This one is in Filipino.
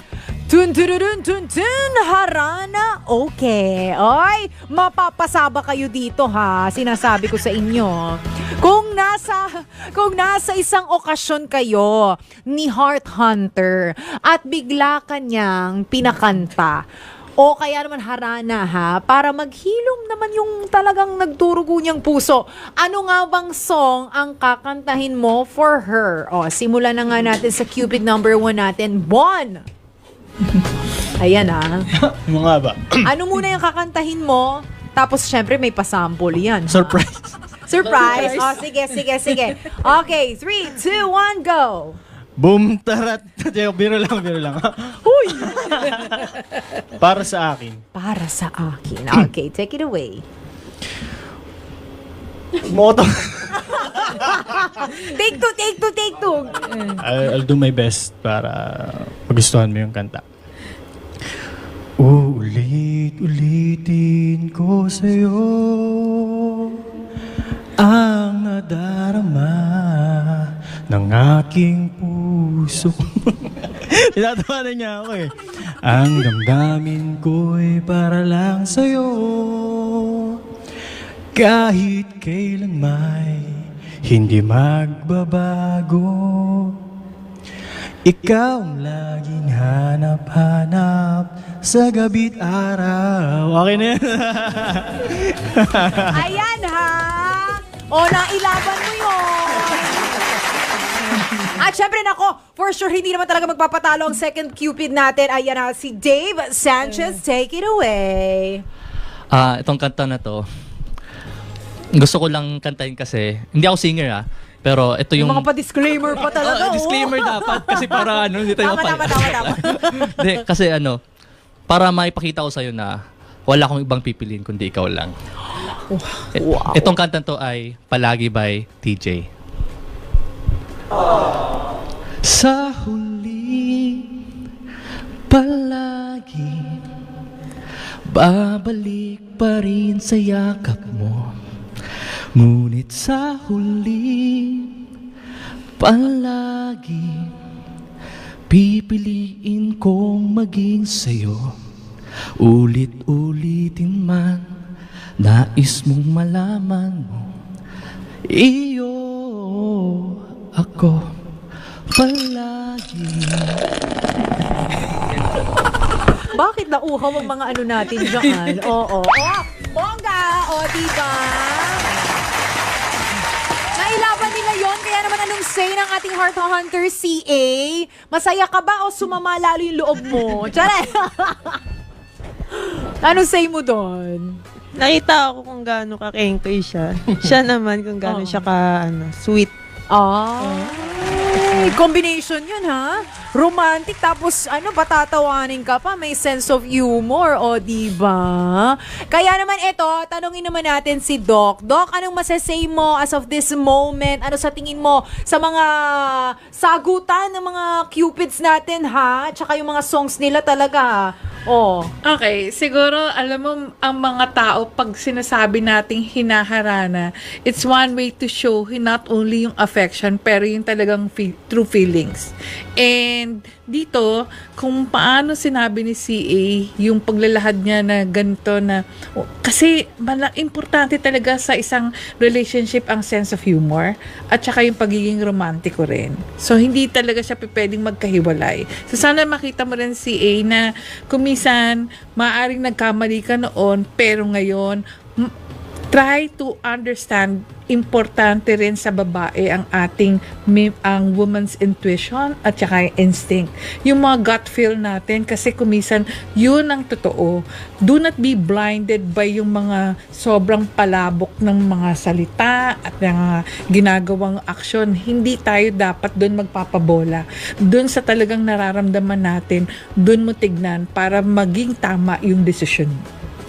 Tun tun tun tun tun harana okay. Oy, mapapasaba kayo dito ha. Sinasabi ko sa inyo. Kung nasa kung nasa isang okasyon kayo ni Heart Hunter at bigla kanyang pinakanta o kaya naman harana ha, para maghilom naman yung talagang nagturugo niyang puso. Ano nga bang song ang kakantahin mo for her? O, simulan na nga natin sa Cupid number one natin. Bon! Ayan ah. Ano nga ba? Ano muna yung kakantahin mo? Tapos, syempre, may pasample yan. ha? Surprise. Surprise! O, sige, sige, sige. Okay, 3, 2, 1, go! Boom, tarat. biro lang, biro lang. Huy! Para sa akin. Para sa akin. Okay, take it away. Moto. Take two, take two, take two. I'll, I'll do my best para magustuhan mo yung kanta. Ulit-ulitin ko sa'yo ang nadarama ng aking puso. Tinatawanan niya ako eh. Ang damdamin ko'y para lang sa'yo kahit kailan may hindi magbabago Ikaw ang laging hanap-hanap sa gabi't araw Okay na yan? Ayan ha! O, nailaban mo! At syempre nako, for sure hindi naman talaga magpapatalo ang second Cupid natin. Ayan na si Dave Sanchez. Take it away. Ah, itong kanta na to. Gusto ko lang kantahin kasi hindi ako singer ah, pero ito Yung yung mga pa-disclaimer pa talaga. Oh, disclaimer oh. dapat kasi para ano hindi tayo Tama, tama, tama, tama. Hindi, kasi ano, para maipakita ko sa'yo na wala akong ibang pipiliin kundi ikaw lang. Wow. Itong kanta to ay Palagi by TJ. Sa huli, palagi, babalik pa rin sa yakap mo. Ngunit sa huli, palagi, pipiliin kong maging sa'yo. Ulit-ulitin man, nais mong malaman mo. Iyo, palagi. Bakit nauhaw ang mga ano natin dyan? Oo. Oh, bongga! O, diba? Nailaban nila yon kaya naman anong say ng ating Heart Hunter CA? Masaya ka ba o sumama lalo yung loob mo? Tiyara! anong say mo doon? Nakita ko kung gaano ka-kengkoy siya. Siya naman kung gaano siya ka, ano, sweet. Ah, combination yun ha. Romantic tapos ano patatawanin ka pa, may sense of humor o di ba? Kaya naman ito, tanungin naman natin si Doc. Doc, anong masasay mo as of this moment? Ano sa tingin mo sa mga sagutan ng mga cupids natin ha? Tsaka yung mga songs nila talaga. Oh. Okay, siguro alam mo ang mga tao pag sinasabi nating hinaharana, it's one way to show not only yung affection pero yung talagang true feelings. And dito, kung paano sinabi ni CA yung paglalahad niya na ganito na oh, kasi mala, importante talaga sa isang relationship ang sense of humor at saka yung pagiging romantiko rin. So hindi talaga siya pwedeng magkahiwalay. So sana makita mo rin CA na kumisan maaring nagkamali ka noon pero ngayon try to understand importante rin sa babae ang ating ang woman's intuition at saka yung instinct. Yung mga gut feel natin kasi kumisan yun ang totoo. Do not be blinded by yung mga sobrang palabok ng mga salita at mga ginagawang aksyon. Hindi tayo dapat doon magpapabola. Doon sa talagang nararamdaman natin, doon mo tignan para maging tama yung desisyon mo.